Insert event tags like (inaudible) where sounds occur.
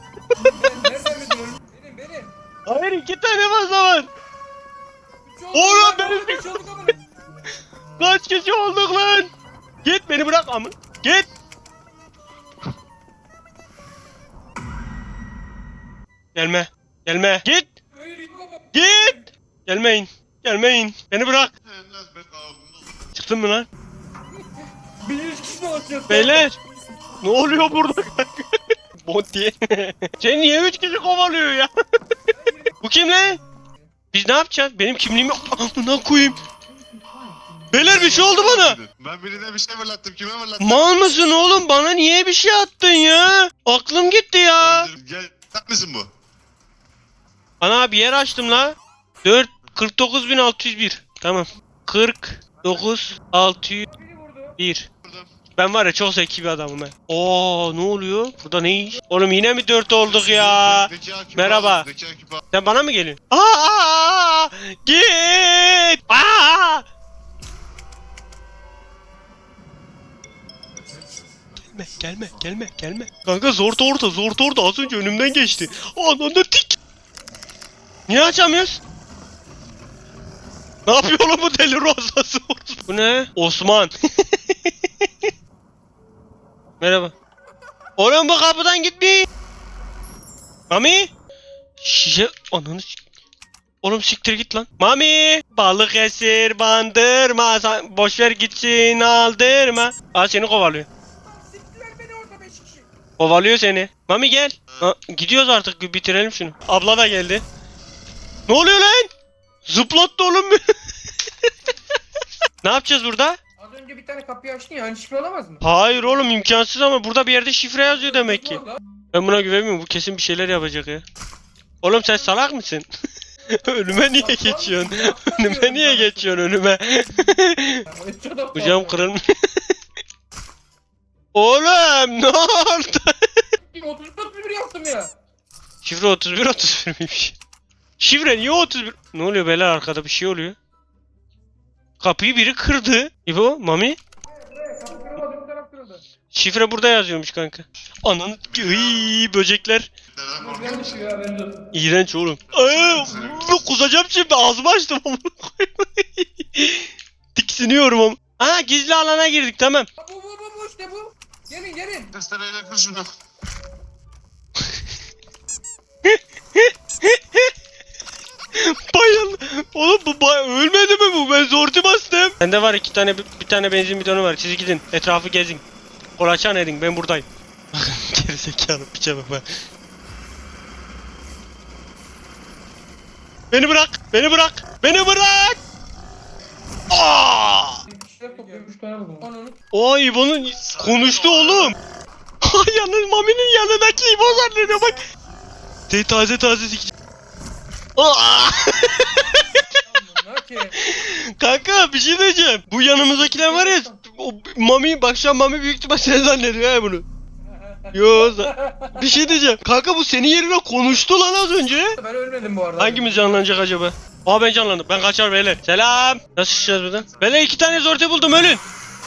Benim benim. Hayır iki tane fazla var. Oğlum, benim-. Kaç kişi olduk lan? Git beni bırak amın. Git. Gelme. Gelme. Git. Git. Gelmeyin. Gelmeyin. Beni bırak. Enes ben avradını Çık Bastın mı lan? 1100 kişi dolaşıyor. Beyler. Ne oluyor burada kanka? (laughs) Bot diye. (laughs) Sen niye üç kişi kovalıyor ya? (laughs) Bu kim lan? Biz ne yapacağız? Benim kimliğimi amına koyayım. Beyler bir şey oldu bana. Ben birine bir şey fırlattım. Kime fırlattım? Mal mısın oğlum? Bana niye bir şey attın ya? Aklım gitti ya. Gel. Misin bu? Ana bir yer açtım la. 4 49601. Tamam. 49 601. Biri vurdu. Vurdum. Ben var ya çok zeki bir adamım ben. Oo ne oluyor? Burada ne iş? Oğlum yine mi 4 olduk ya? Merhaba. Sen bana mı geliyorsun? Aa! Git! Aa! Gelme, gelme, gelme, gelme. Kanka zor orta, zor orta az önce önümden geçti. Ananı tik. Niye açamıyoruz? Ne yapıyor oğlum bu deli rozası? bu ne? Osman. (laughs) Merhaba. Oğlum bu kapıdan gitmeyin. Mami? Şişe ananı Oğlum siktir git lan. Mami! Balık esir bandırma. Sen boş ver gitsin aldırma. Aa seni kovalıyor. Siktiler beni orada 5 kişi. Kovalıyor seni. Mami gel. Ha, gidiyoruz artık bitirelim şunu. Abla da geldi. Ne oluyor lan? Zıplattı oğlum beni. (laughs) ne yapacağız burada? Az önce bir tane kapıyı açtın ya hani şifre olamaz mı? Hayır oğlum imkansız ama burada bir yerde şifre yazıyor demek ki. Ben buna güvenmiyorum. Bu kesin bir şeyler yapacak ya. Oğlum sen salak mısın? (laughs) önüme niye geçiyorsun? önüme niye geçiyorsun önüme? Hocam kırılmış. (laughs) Oğlum ne oldu? 34 bir yaptım ya. Şifre 31 31 miymiş? Şifre niye 31? Ne oluyor beyler arkada bir şey oluyor. Kapıyı biri kırdı. İbo, Mami. Şifre burada yazıyormuş kanka. Ananı Iy, böcekler. İğrenç oğlum. Aa, kusacağım şimdi ağzımı açtım (laughs) amına. Tiksiniyorum ama. Aa gizli alana girdik tamam. Ha, Bu bu bu bu işte bu. Gelin gelin. Testereyle kır şunu. (laughs) Bayıl. Oğlum bu bay ölmedi mi bu? Ben zorti bastım. Bende var iki tane bir tane benzin bidonu var. Siz gidin. Etrafı gezin. Kolaçan edin. Ben buradayım. (laughs) Gerizekalı piçe bak. Beni bırak. Beni bırak. Beni bırak. Aa! Bir kişiler topluyor 3 tane buldum. Ananı. O İbo'nun konuştu oğlum. (laughs) Ay yanın Mami'nin yanındaki İbo zannediyor bak. Taze taze sik. (laughs) Kanka bir şey diyeceğim. Bu yanımızdakiler var ya. O Mami bak şu an Mami büyük ihtimal seni zannediyor ha bunu. Yo bir şey diyeceğim. Kanka bu senin yerine konuştu lan az önce. Ben ölmedim bu arada. Hangimiz canlanacak acaba? Aa ben canlandım. Ben kaçar beyler. Selam. Nasıl çıkacağız buradan? Beyler iki tane zorte buldum ölün.